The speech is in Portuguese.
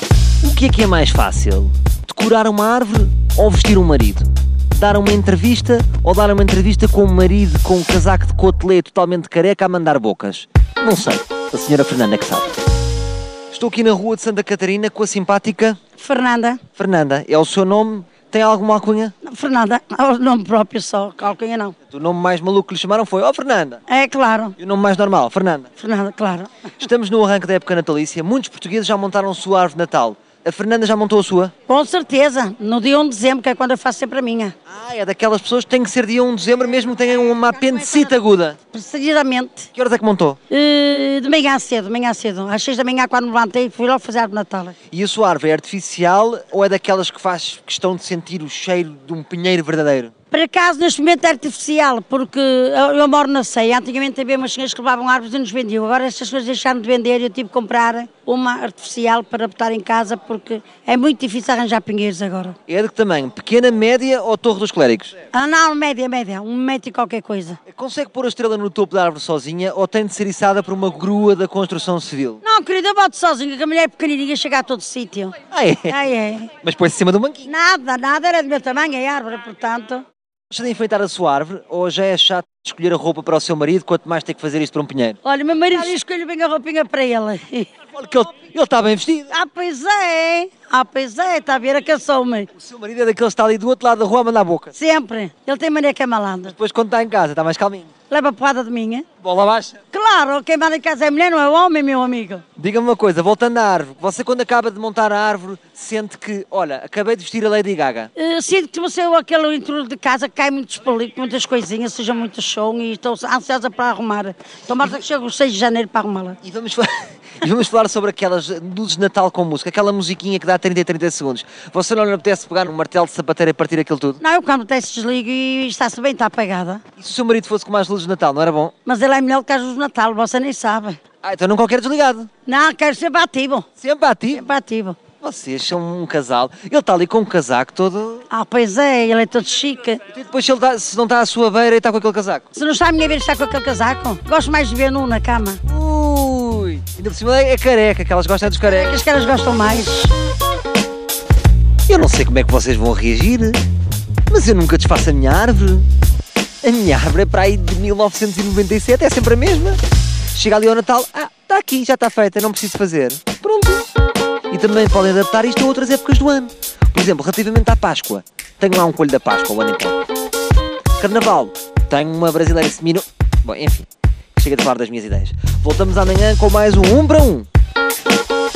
O que é que é mais fácil? Decorar uma árvore ou vestir um marido? Dar uma entrevista ou dar uma entrevista com um marido com um casaco de cotelê totalmente careca a mandar bocas? Não sei. A senhora Fernanda é que sabe. Estou aqui na rua de Santa Catarina com a simpática Fernanda, Fernanda. É o seu nome? Tem alguma alcunha? Não, Fernanda, é o nome próprio só, calcunha não. O nome mais maluco que lhe chamaram foi Oh Fernanda. É claro, E o nome mais normal, Fernanda. Fernanda, claro. Estamos no arranque da época natalícia. Muitos portugueses já montaram a sua árvore de Natal. A Fernanda já montou a sua? Com certeza, no dia 1 de dezembro, que é quando eu faço sempre a minha. Ah, é daquelas pessoas que tem que ser dia 1 de dezembro, mesmo que tenham uma apendicite aguda. Precisamente, Que horas é que montou? eh, de manhã cedo, de manhã cedo. Às 6 da manhã, quando me levantei, fui logo fazer a árvore de Natal. E a sua árvore é artificial ou é daquelas que faz questão de sentir o cheiro de um pinheiro verdadeiro? Por acaso, neste momento é artificial, porque eu, eu moro na ceia. Antigamente havia umas senhoras que levavam árvores e nos vendiam. Agora estas coisas deixaram de vender e eu tive que comprar uma artificial para botar em casa, porque é muito difícil arranjar pinheiros agora. É de que tamanho? Pequena, média ou torre dos clérigos? Ah, não, média, média, um metro e qualquer coisa. Consegue pôr a estrela no topo da árvore sozinha ou tem de ser içada por uma grua da construção civil? Não, querida, eu boto sozinha, que a mulher é pequenininha, chega a todo sítio. Ah, é? Ai, ai. Mas põe-se em cima do banquinho. Nada, nada, era do meu tamanho, a árvore, portanto. Gosta de enfeitar a sua árvore ou já é chato escolher a roupa para o seu marido quanto mais tem que fazer isto para um pinheiro? Olha, meu marido escolhe bem a roupinha para ele. Olha que ele, ele está bem vestido. Ah, pois é, hein? Ah, pois é, está a ver a canção, mãe. O seu marido é daquele que está ali do outro lado da rua a mandar boca. Sempre. Ele tem mania que é malandro. Depois quando está em casa está mais calminho. Leva a porrada de mim, hein? Bola baixa. Claro, quem manda em casa é mulher, não é homem, meu amigo. Diga-me uma coisa, voltando à árvore, você quando acaba de montar a árvore sente que, olha, acabei de vestir a Lady Gaga. Eh, Sinto que você é aquele intruso de casa que cai muitos palitos, muitas coisinhas, seja muito chão e estou ansiosa para arrumar. Estou mais que chego o 6 de janeiro para arrumá-la. E vamos, fa- e vamos falar sobre aquelas luzes de Natal com música, aquela musiquinha que dá 30 e 30 segundos. Você não lhe apetece pegar um martelo de sapateiro e partir aquilo tudo? Não, eu quando desce desligo e está-se bem, está apagada. E se o seu marido fosse com mais luzes de Natal, não era bom? Mas ele é melhor do que as do Natal, você nem sabe. Ah, então não qualquer desligado. Não, quero ser bativo. Sempre ativo. Sempre ativo. Vocês são um casal. Ele está ali com um casaco todo. Ah, pois é, ele é todo chique. E depois se ele está- se não está à sua beira e está com aquele casaco. Se não está a minha beira, está com aquele casaco. Gosto mais de ver nu na cama. Ui! Ainda por cima é careca, que elas gostam é dos que carecas. as caras gostam mais. Eu não sei como é que vocês vão reagir, mas eu nunca desfaço a minha árvore. A minha árvore é para aí de 1997, é sempre a mesma. Chega ali ao Natal, ah, está aqui, já está feita, não preciso fazer. Pronto. E também podem adaptar isto a outras épocas do ano. Por exemplo, relativamente à Páscoa. Tenho lá um coelho da Páscoa, o ano inteiro. Carnaval, tenho uma brasileira semino... Bom, enfim, chega de falar das minhas ideias. Voltamos amanhã com mais um 1 para 1.